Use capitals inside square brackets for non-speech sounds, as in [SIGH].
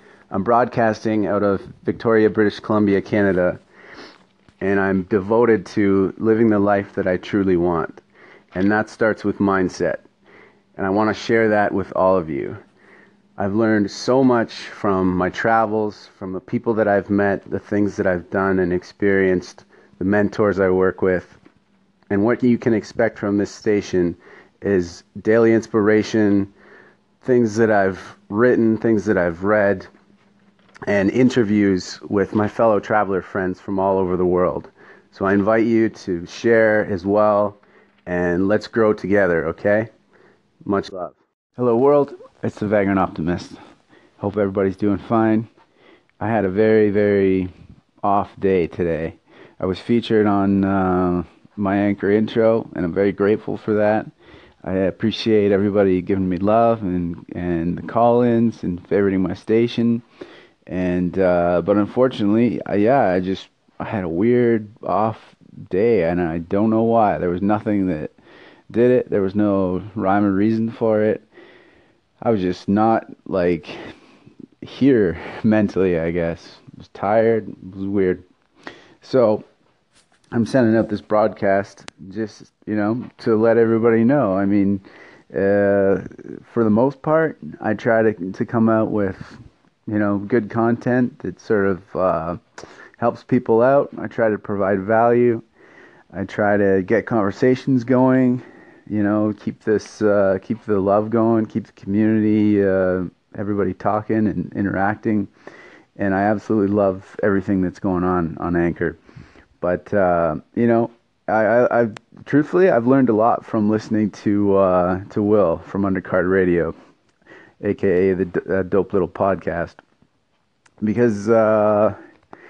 I'm broadcasting out of Victoria, British Columbia, Canada, and I'm devoted to living the life that I truly want. And that starts with mindset. And I want to share that with all of you. I've learned so much from my travels, from the people that I've met, the things that I've done and experienced, the mentors I work with. And what you can expect from this station is daily inspiration, things that I've written, things that I've read, and interviews with my fellow traveler friends from all over the world. So I invite you to share as well, and let's grow together, okay? Much love. Hello, world. It's the Vagrant Optimist. Hope everybody's doing fine. I had a very, very off day today. I was featured on uh, my anchor intro, and I'm very grateful for that. I appreciate everybody giving me love and and the call-ins and favoriting my station. And uh, but unfortunately, I, yeah, I just I had a weird off day, and I don't know why. There was nothing that did it. There was no rhyme or reason for it. I was just not like here [LAUGHS] mentally, I guess. I was tired. It was weird. So I'm sending out this broadcast just, you know, to let everybody know. I mean, uh, for the most part, I try to to come out with, you know, good content that sort of uh, helps people out. I try to provide value. I try to get conversations going you know, keep this, uh, keep the love going, keep the community, uh, everybody talking and interacting. And I absolutely love everything that's going on on Anchor. But uh, you know, I, I've truthfully I've learned a lot from listening to uh, to Will from Undercard Radio, aka the uh, Dope Little Podcast, because uh,